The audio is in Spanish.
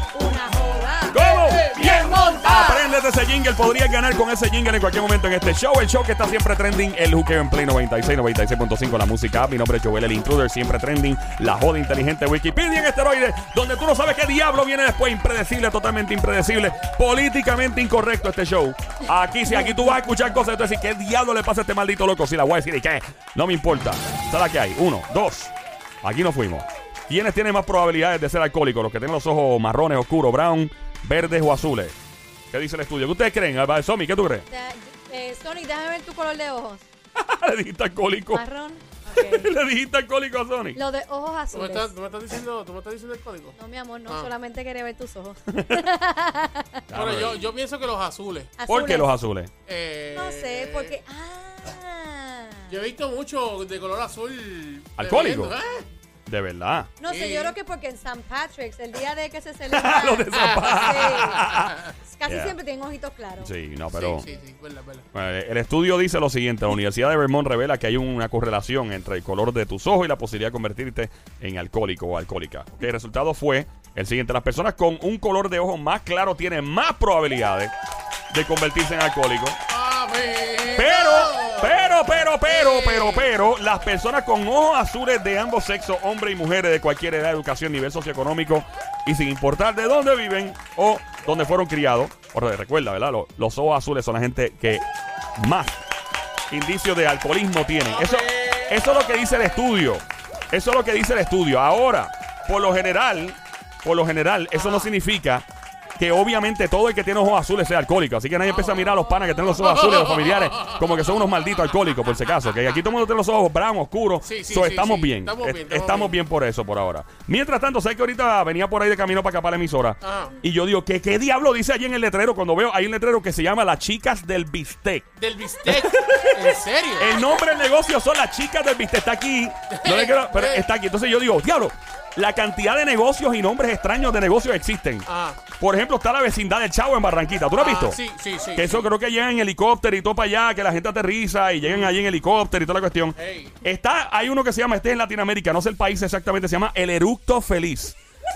una joda. ¿Cómo? Eh, ¡Bien monta! Apréndete ese jingle, podrías ganar con ese jingle en cualquier momento en este show. El show que está siempre trending, el Juqueo en Play 96, 96.5, la música. app. Mi nombre es Joel el Intruder, siempre trending, la joda inteligente Wikipedia en esteroides, donde tú no sabes qué diablo viene después, impredecible, totalmente impredecible, políticamente incorrecto este show. Aquí sí, aquí tú vas a escuchar cosas, entonces ¿qué diablo le pasa a este maldito loco? Si la voy a decir, ¿y qué? No me importa. ¿Sabes qué hay? Uno, dos, aquí nos fuimos. ¿Quiénes tienen más probabilidades de ser alcohólicos? ¿Los que tienen los ojos marrones, oscuros, brown, verdes o azules? ¿Qué dice el estudio? ¿Qué ustedes creen? Ah, va, Somi, ¿qué tú crees? Da- eh, Sonic, déjame ver tu color de ojos. Le dijiste alcohólico. Marrón. Ok. Le dijiste alcohólico a Sonic. Lo de ojos ¿Tú me, estás, azules. tú me estás diciendo, tú me estás diciendo el código? No, mi amor, no. Ah. Solamente quería ver tus ojos. Bueno, yo, yo pienso que los azules. ¿Por qué Azules. los azules? eh, No sé, porque... Ah. Yo he visto mucho de color azul. ¿Alcohólico? bebiendo, ¿eh? De verdad. No sé, Sí. yo creo que porque en San Patrick's, el día de que se celebra... Los Ah, de San Patrick. Sí. Casi Yeah. siempre tienen ojitos claros. Sí, no, pero. Sí, sí, sí, verdad, verdad. Bueno, El estudio dice lo siguiente: la Universidad de Vermont revela que hay una correlación entre el color de tus ojos y la posibilidad de convertirte en alcohólico o alcohólica. Ok, el resultado fue el siguiente: las personas con un color de ojos más claro tienen más probabilidades de convertirse en alcohólico. Ah, Pero, pero, pero, pero, pero, pero, las personas con ojos azules de ambos sexos, hombres y mujeres de cualquier edad, educación, nivel socioeconómico y sin importar de dónde viven o dónde fueron criados. O re- recuerda, ¿verdad? Lo- Los, ojos azules son la gente que más indicios de alcoholismo tienen. Eso, eso es lo que dice el estudio. Eso es lo que dice el estudio. Ahora, por lo general, por lo general, eso no significa que obviamente todo el que tiene ojos azules sea alcohólico. Así que nadie empieza a mirar a los panas que tienen los ojos azules, los familiares, como que son unos malditos alcohólicos, por si acaso. Que aquí todo el mundo tiene los ojos brown, oscuros. Sí, sí, So, sí, estamos, sí. bien. Estamos Es- bien, estamos estamos bien bien. por eso, por ahora. Mientras tanto, sé que ahorita venía por ahí de camino para acá para la emisora. Ajá. Y yo digo, ¿qué, ¿qué diablo dice allí en el letrero? Cuando veo, hay un letrero que se llama Las Chicas del Bistec. Del bistec. ¿En serio? El nombre del negocio son las chicas del bistec. Está aquí. No le quiero- pero está aquí. Entonces yo digo, diablo, la cantidad de negocios y nombres extraños de negocios existen. Ah. Por ejemplo, está la vecindad del Chavo en Barranquita. ¿Tú lo has Ah, visto? Sí, sí, sí. Que eso creo que llegan en helicóptero y todo para allá, que la gente aterriza y llegan allí en helicóptero y toda la cuestión. Ey. Está, hay uno que se llama, este es en Latinoamérica, no sé el país exactamente, se llama El Eructo Feliz.